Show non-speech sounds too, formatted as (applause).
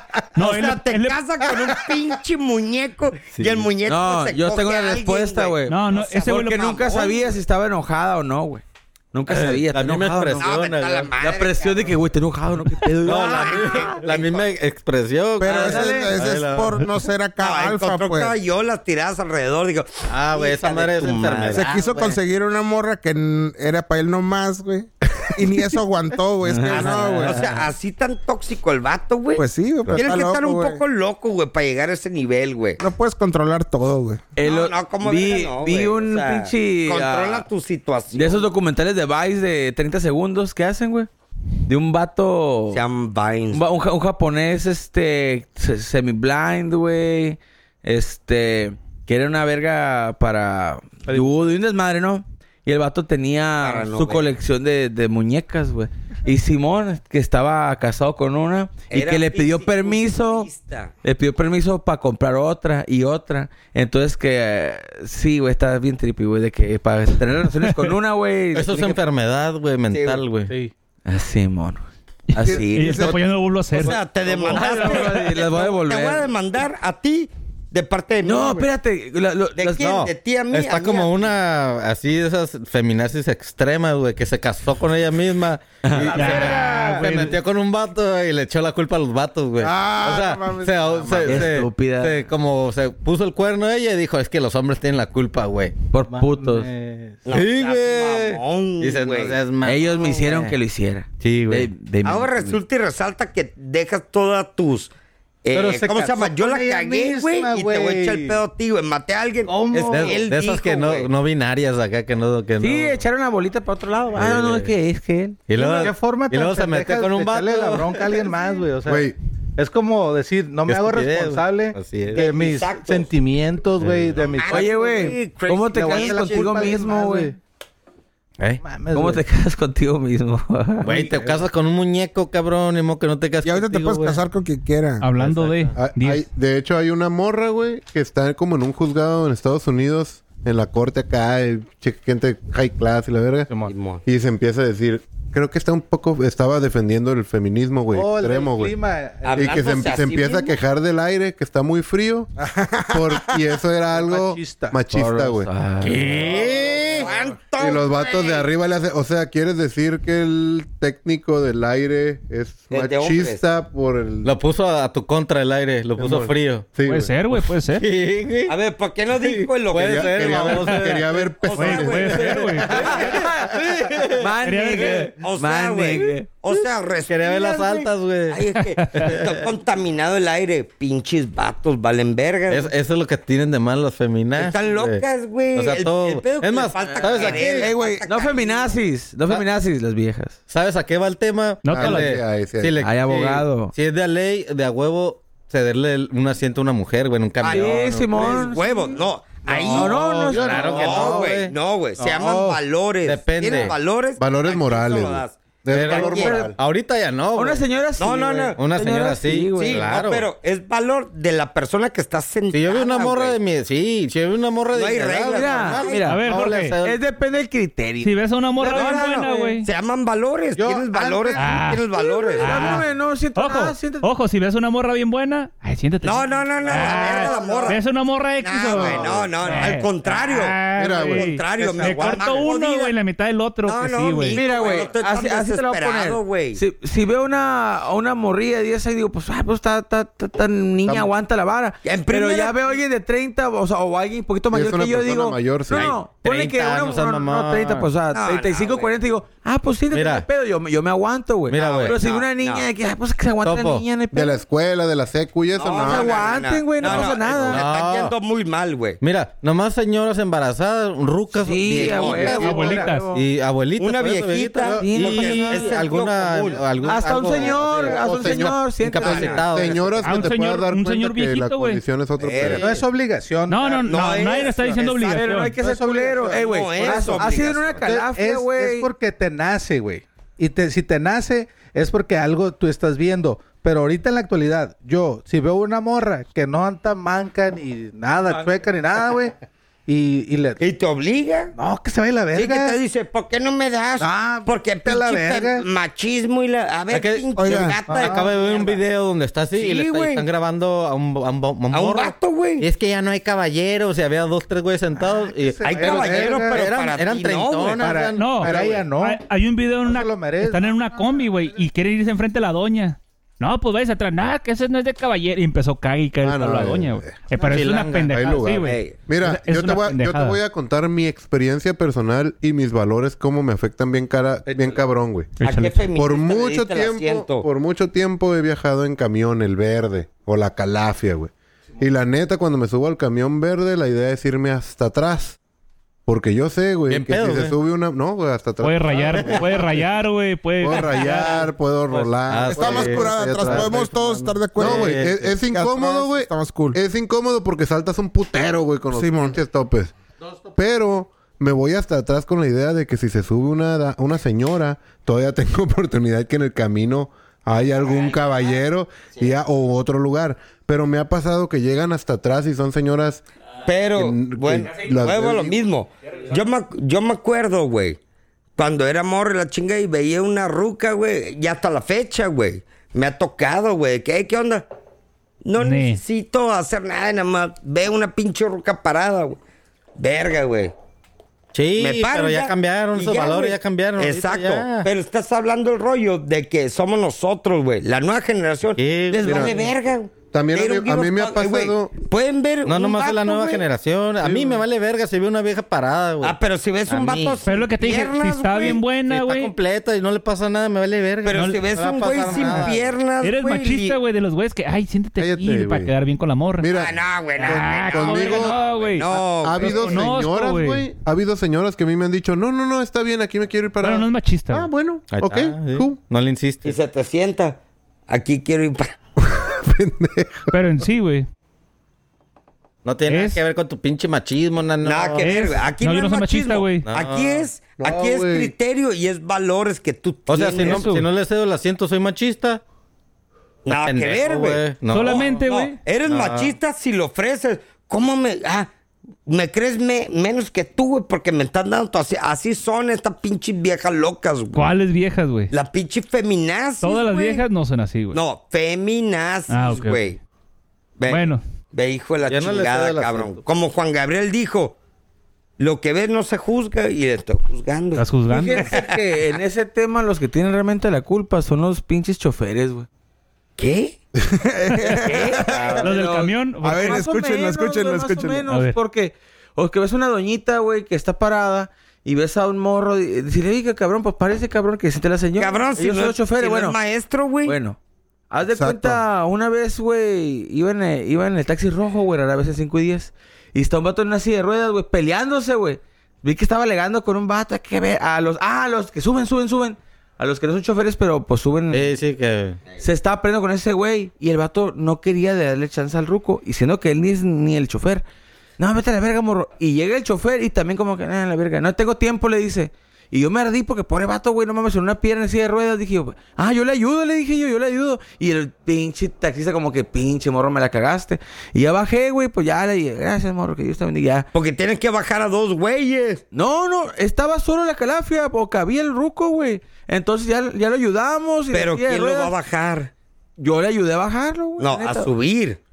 No, o él sea, le- te él le- casa con un pinche muñeco y el muñeco No, se yo coge tengo a la alguien, respuesta, güey. No, no, O sea, ese güey Eh, lo Porque nunca mamón. sabía si estaba enojada o no, güey. Nunca sabía. La está misma enojado, ¿no? expresión. No, vete a la güey. madre. La presión de que, güey, te enojado, ¿no? ¿Qué pedo? No, la, la misma expresión. Pero güey. ese, ese Ay, es Ah, la- por no ser acá Ah, alfa, encontró pues. caballolas tiradas alrededor. Digo, Ah, güey, esa Hija madre de es tu madre. (laughs) enfermedad. Se quiso güey. conseguir una morra que n- era para él nomás, güey. Y ni eso aguantó, güey. Es que no, güey. Ah, o sea, así tan tóxico el vato, güey. Pues sí, güey. pero Tienes está que estar loco, un güey. poco loco, güey, para llegar a ese nivel, güey. No puedes controlar todo, güey. El no, o- no, como vi, verga, no, vi güey. un O sea, pinche. Controla ah, tu situación. De esos documentales de Vice de 30 segundos que hacen, güey. De un vato. Sean Un, Vines. va- un ja- un japonés, este, se- semi-blind, güey. Este, que era una verga para... De un de un desmadre, ¿no? Y el vato tenía Para no su ver. colección de, de muñecas, güey. Y Simón, que estaba casado con una, y Era que le pidió físico permiso... culturista. Le pidió permiso para comprar otra y otra. Entonces que... eh, Sí, güey, está bien trippy, güey, de que para tener relaciones con una, güey... (laughs) Eso es tiene que- enfermedad, güey, mental, güey. Sí. Así, mono. Así. (laughs) Y está apoyando el vuelvo a hacer. O sea, te (laughs) demandaste. Las voy a devolver. Te voy a demandar a ti de parte de mí. No, güey. espérate. la- lo- ¿De las- quién? Eh, no. De ti a mí. Está a mí, a como ti. una, así, de esas feminazis extremas, güey, que se casó con ella misma. Y se, Ya, Pues, se güey. metió con un vato y le echó la culpa a los vatos, güey. Ah, o sea, no mames. se, No se- mames. se- Estúpida. se- como se puso el cuerno ella y dijo, es que los hombres tienen la culpa, güey. Por putos. Eh, No sí, seas güey. mamón, Dice, güey. no seas mamón, Ellos me hicieron güey. que lo hiciera. Sí, güey. De- de mí. Ahora resulta y resalta que dejas todas tus. eh, Pero se ¿Cómo se casó llama? Yo con la ella cagué, güey, misma, y te voy a güey. echar el pedo a ti, güey. Maté a alguien. ¿Cómo? Es- De, él de esas dijo, que no, güey. no binarias acá, que no... Que Sí, no- echaron la bolita para otro lado. Ah, no, no, es que es que él. Y luego, ¿De qué forma y tan luego se pendeja metió con un de vato. echarle la bronca a alguien más, güey. O sea, Güey. es como decir, no me Qué hago estupidez, güey. responsable Así es. de mis Exacto. sentimientos, güey, de mis... mames, Oye, Sí, güey, crazy. ¿cómo te Le voy a casas echar la contigo culpa a alguien más, mismo, güey? ¿Eh? Mames, ¿Cómo te güey. casas contigo mismo? (laughs) Güey, te casas con un muñeco, cabrón, y mo que no te casas Y ahorita te contigo, puedes güey. casar con quien quiera. Hablando de. Ah, hay- 10. de hecho, hay una morra, güey, que está como en un juzgado en Estados Unidos, en la corte acá, eh, che- gente high class y la verga. Simón. Y se empieza a decir, creo que está un poco, estaba defendiendo el feminismo, güey, Oh, el del extremo, güey. clima. Ah, Y que se, em- Hablándose a se sí empieza a mismo. quejar del aire, que está muy (laughs) frío. por- y eso era algo Machista. machista, güey. ¿Cuánto? Y los vatos de arriba le hacen... O sea, ¿quieres decir que el técnico del aire es Es de machista por el... Lo puso a tu contra el aire, lo puso Simón. frío. Sí, Puede güey. ser, güey, puede ser. A ver, ¿por qué no dijo el Puede Quería, ser, quería vamos a ver, ver. quería ver O sea, pezones. güey, Puede ser, güey. Man, Quería ver nigga. que- O sea, Man, güey. nigga. O sea, respiras, Quería ver las güey. altas, güey. Ay, es que está contaminado el aire. Pinches vatos, valen verga. Es- eso es lo que tienen de mal los feminazis. Están locas, güey. O sea, El- todo. el pedo que es le más, falta ¿sabes a, querer. qué, Eh, güey, no feminazis. No feminazis, las viejas. ¿sabes a qué va el tema? No te Ah, lo- de- Sí, ahí, sí, ahí. Hay si- abogado. Si, es de ley, de a huevo, cederle el- un asiento a una mujer, güey, en un camión. Sí, ¿no? Simón. Huevos, no. Ahí. No, no, no. claro que no, No, güey. güey. No, güey. Se No. llaman valores. Depende. Tienes valores. Valores aquí morales, se lo güey. das. Es Pero- valor pero- moral. Ahorita ya no. Una güey. señora sí. No, no, güey. no. Una señora sí, güey. Sí, no, Claro. pero es valor de la persona que está sentada. Si yo vi una morra güey. de mi... Sí, si yo vi una morra de No hay mi edad, reglas, Mira, normal, mira. A ver, no le Jorge. cedo- Es depende del criterio. Si ves a una morra No, bien no, no, buena, güey. Se llaman valores. Yo- tienes valores. Ah. Tienes valores. Ah, no, güey, no siento Ojo, nada. siéntate. ojo, si ves una morra bien buena, ay, siéntate. No, no, no, no. Ah, la verga, la morra. ¿Ves una morra X No, o- güey, no, no, no, al contrario. Mira, güey. güey. contrario, me Me aguanta, corto uno, jodida. güey, la mitad del otro. No, que no, sí, güey. mi- Mira, güey, güey, no estoy tan así, así te lo voy a desesperado, güey. poner. Si, si veo una, a una morrilla de 10 ahí, digo, pues, ah, pues, está, está, está tan niña, aguanta la vara. Ya en Pero primera- ya veo a alguien de 30, o sea, o alguien un poquito mayor una que yo, persona digo. mayor, sí. No, no, ponle que 30, una no seas no, no, mamón. 30, pues, o sea, No, 35, no, güey. 40, digo, ah, pues sí, Mira. no hay pedo, yo, me- yo me aguanto, güey. Mira, güey, Pero si no, una niña, no. de que, ah, pues que se aguanta Topo. la niña, no hay De la pedo. escuela, de la secu y eso, no, no. no. aguanten, güey, no pasa nada. Me están No. yendo muy mal, güey. Mira, nomás señoras embarazadas, rucas, Sí, viejitas, a huevo, güey. Abuelitas. a huevo. y abuelitas. Una por eso, pues, viejita, Y, sí, y es lo alguna, común. algún- Hasta un algo- señor, hasta o un señor, señor, siéntate. Incapacitado. Señoras Ah, que un te señor- puedas dar un cuenta señor que la viejito, güey. condición es otra. Verga. No es obligación. No, no, No no, es, nadie le está diciendo exacto. obligación. Pero no hay que No ser es obligación. culero. Ey, güey, No es brazo. ha sido una obligación. calafia, es, güey. es porque te nace, güey. Y te, si te nace, es porque algo tú estás viendo. Pero ahorita en la actualidad, yo, si veo una morra que no anda manca ni nada, chueca ni nada, güey, Y, y le... Y te obliga. No, que se vaya a la Sí, que verga. te dice, ¿por qué no me das? Ah, Porque vete a la pinche verga. pe- machismo y la... A ver, Es que- pinche Oiga, gata. Ah, acabo de ver un video donde está así Sí, y le está- güey. están grabando a un, a un, a un A un morro. vato, güey. Y es que ya no hay caballeros y había dos, tres güeyes sentados. y se Hay vaya a la caballeros, verga. pero eran, para eran ti no, güey. treintonas. Para- eran- No, Para güey. ella no. Hay, hay un video en No una. se lo merece. están en una combi, güey, y quieren irse enfrente a la doña. No, pues vais atrás. Nada, que ese no es de caballero. Y empezó cague y cague Ah, no, a la eh, doña, güey. eh. Eh, pero es una Chilanga. Hay pendejada, lugar. sí, güey. Ey. Mira, Es- es yo, te una voy a, yo te pendejada. voy a contar mi experiencia personal y mis valores, cómo me afectan bien cara, bien cabrón, güey. ¿A qué Échale. feminista Por le mucho diste el asiento? tiempo, por mucho tiempo he viajado en camión, el verde o la calafia, güey. Y la neta, cuando me subo al camión verde, la idea es irme hasta atrás. Porque yo sé, güey, Bien que pedo, si se güey. sube una... No, güey, hasta atrás. Puede rayar, (laughs) güey, puede rayar, güey. Puede... Puedo rayar, puedo rolar. ah, Está güey, más curada estoy atrás. atrás. Podemos todos estar de acuerdo. No, güey, es, es Que atrás incómodo, güey. Está más cool. Es incómodo porque saltas un putero, güey, con los Simón. pinches topes. Pero me voy hasta atrás con la idea de que si se sube una, da- una señora, todavía (laughs) tengo oportunidad que en el camino hay algún caballero y a- o otro lugar. Pero me ha pasado que llegan hasta atrás y son señoras... Pero, Que- que bueno, las- vuelvo a lo mismo. Yo me, ac- yo me acuerdo, güey, cuando era morro y la chinga y veía una ruca, güey, y hasta la fecha, güey, me ha tocado, güey, que, "Ey, ¿qué onda? No Ni. necesito hacer nada, nada más. Ve una pinche ruca parada, güey. Verga, güey. Sí, Me paro pero ya, cambiaron y esos ya, valores, güey. ya cambiaron. ahorita Exacto. ya. Pero estás hablando el rollo de que somos nosotros, güey. La nueva generación. Sí, les mira. vale verga. güey. También a They mí- don't give a mí me ha fuck, eh, güey. pasado- Pueden ver. No, un nomás es la vato, nueva güey. generación. A mí me vale verga si veo una vieja parada, güey. Ah, pero si ves A un mí. vato. sin Pero lo que te dije, si piernas, está güey, bien buena, Si está güey. completa y no le pasa nada, me vale verga. Pero No si le- ves no va a un güey pasar sin nada. piernas, Eres güey, machista, y- güey, de los güeyes que, ay, siéntete aquí Cállate, para güey. quedar bien con la morra. Mira, Ah, no, güey, no. Ah, güey, ¿cómo conmigo- verga no, Ah, güey. No, ha habido desconozco, señoras, güey. güey. Ha habido señoras que a mí me han dicho, no, no, no, está bien, aquí me quiero ir para... Pero no es machista. Ah, güey. bueno, Ahí ok, está, sí. cool. No le ah, Y insistes. se te sienta. Aquí quiero ir para. Pero en sí, güey. No tiene Es- nada que ver con tu pinche machismo, no, no. Nada que ver, Es- güey. Aquí no, no, yo no es soy machismo. machista, güey. No. Aquí es, aquí es güey. criterio y es valores que tú O sea, si tienes. no, eso. si no le cedo el asiento, soy machista. Nada que Pendejo, ver, güey. No. Solamente, No, güey. eh. eres machista si lo ofreces. ¿Cómo me.? Ah, me crees me- menos que tú, güey, porque me estás dando tu así. Así son estas pinches viejas locas, güey. ¿Cuáles viejas, güey? La pinche feminazis. Todas las güey. viejas no son así, güey. No, feminazis, güey. Ah, ok, ok. Ve, Bueno. Ve, hijo de la Ya no le chingada, cedo el cabrón. asiento. Como Juan Gabriel dijo, lo que ves no se juzga y le estoy juzgando. ¿Estás juzgando? Fíjense que en ese tema los que tienen realmente la culpa son los pinches choferes, güey. ¿Qué? (laughs) Los del camión. A ver, Más o escúchenlo, menos, escúchenlo, güey, más o escúchenlo. menos, A ver. porque o que ves una doñita, güey, que está parada y ves a un morro y decirle, "Oiga, cabrón, pues parece cabrón que se te la señora." Cabrón, si Ellos no, son los es- choferes, si no bueno. es maestro, güey. Bueno, haz de Exacto. cuenta, una vez, güey, iba, en el- iba en el taxi rojo, güey, a veces 5 y 10. Y está un vato en una silla de ruedas, güey, peleándose, güey. Vi que estaba alegando con un vato, hay que ver, a los, ah, a los que suben, suben, suben. A los que no son choferes, pero pues suben. Eh, Sí, sí, que. Se estaba peleando con ese güey y el vato no quería de darle chance al ruco, y siendo que él ni es ni el chofer. No, vete a la verga, morro. Y llega el chofer y también como que, nada, la verga, no tengo tiempo, le dice. Y yo me ardí porque pobre vato, güey, no mames, en una pierna en silla de ruedas. Dije yo, ah, yo le ayudo, le dije yo, yo le ayudo. Y el pinche taxista como que, pinche morro, me la cagaste. Y ya bajé, güey, pues ya le dije, gracias, morro, que Dios te bendiga. Ya. Porque tienes que bajar a dos güeyes. No, no, estaba solo la calafia, porque había el ruco, güey. Entonces ya, ya lo ayudamos. y la Pero silla de ¿quién lo va a ruedas- bajar? Yo le ayudé a bajarlo, güey. No, neta. a subir.